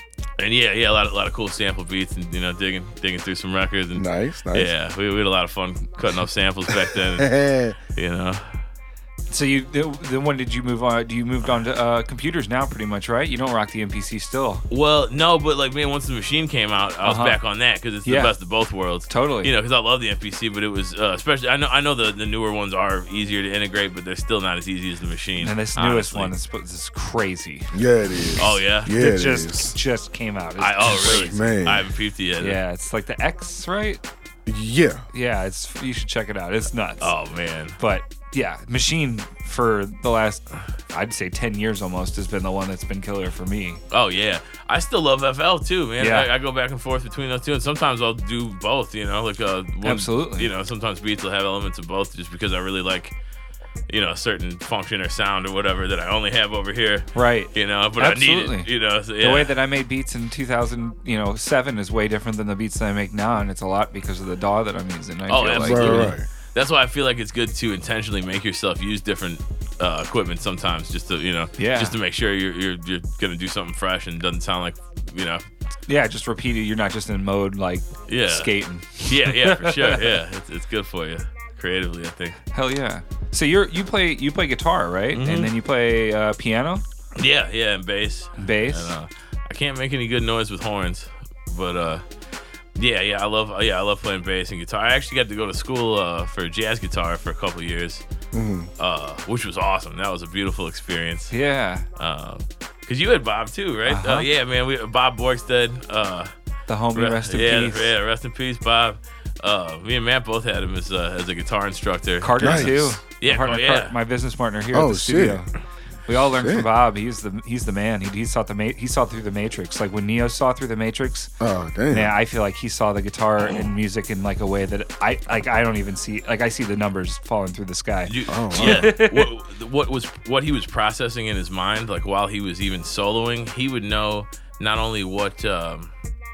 and yeah, yeah, a lot, of, lot of cool sample beats, and you know, digging, digging through some records, and Nice, nice. yeah, we, we had a lot of fun cutting up samples back then. Yeah. you know, So you th- then when did you move on? Do you moved on to uh, computers now, pretty much, right? You don't rock the MPC still. Well, no, but like man, once the machine came out, I was Uh-huh. back on that because it's Yeah. the best of both worlds. Totally. You know, because I love the FPC, but it was uh, especially. I know, I know the, the newer ones are easier to integrate, but they're still not as easy as the machine. And this newest honestly. one is, supposed- is crazy. Yeah, it is. Oh, yeah? yeah, it it just is. just came out. It's I, oh really? Man. I haven't peeped it yet. Yeah, it's like the X, right? Yeah, Yeah, it's you should check it out. It's nuts. Oh man. But yeah, Machine for the last I'd say 10 years almost has been the one that's been killer for me. Oh yeah. I still love FL too, man. Yeah. I, I go back and forth between those two, and sometimes I'll do both. You know, like uh, one, Absolutely. You know, sometimes beats will have elements of both, just because I really like, you know, a certain function or sound or whatever that I only have over here. Right. You know, but I need it. Absolutely. You know, so, The yeah. way that I made beats in 2000, you know, seven is way different than the beats that I make now, and it's a lot because of the DAW that I'm using. I Oh, feel right, Absolutely. right. That's why I feel like it's good to intentionally make yourself use different uh, equipment sometimes, just to you know, Yeah. just to make sure you're you're, you're gonna do something fresh and doesn't sound like you know, Like, yeah, just repeat it. You're not just in mode like Yeah. skating. yeah, yeah, for sure, yeah, it's, it's good for you creatively, I think. Hell yeah. So you're you play you play guitar, right? Mm-hmm. And then you play uh, piano, Mm-hmm. Yeah, yeah, and bass. bass. And, uh, I can't make any good noise with horns, but uh, yeah, yeah, I love yeah, I love playing bass and guitar. I actually got to go to school uh, for jazz guitar for a couple years, uh, which was awesome. That was a beautiful experience. Mm-hmm. yeah, because you had Bob too, right? Uh-huh. Uh, yeah, man. We Bob Borkstead. Uh, the homie, rest in yeah, peace. yeah, rest in peace, Bob. Uh, me and Matt both had him as, uh, as a guitar instructor. Carter Nice. too. Yeah, My partner, oh, yeah. Car- my business partner here at Oh, the studio. We all learned Shit. from Bob. He's the he's the man. He, he saw the ma- he saw through the matrix. Like when Neo saw through the matrix. Oh damn. Man, I feel like he saw the guitar and music in like a way that I like. I don't even see like I see the numbers falling through the sky. You- Oh, wow. Yeah. what, what was what he was processing in his mind, like while he was even soloing, he would know not only what um,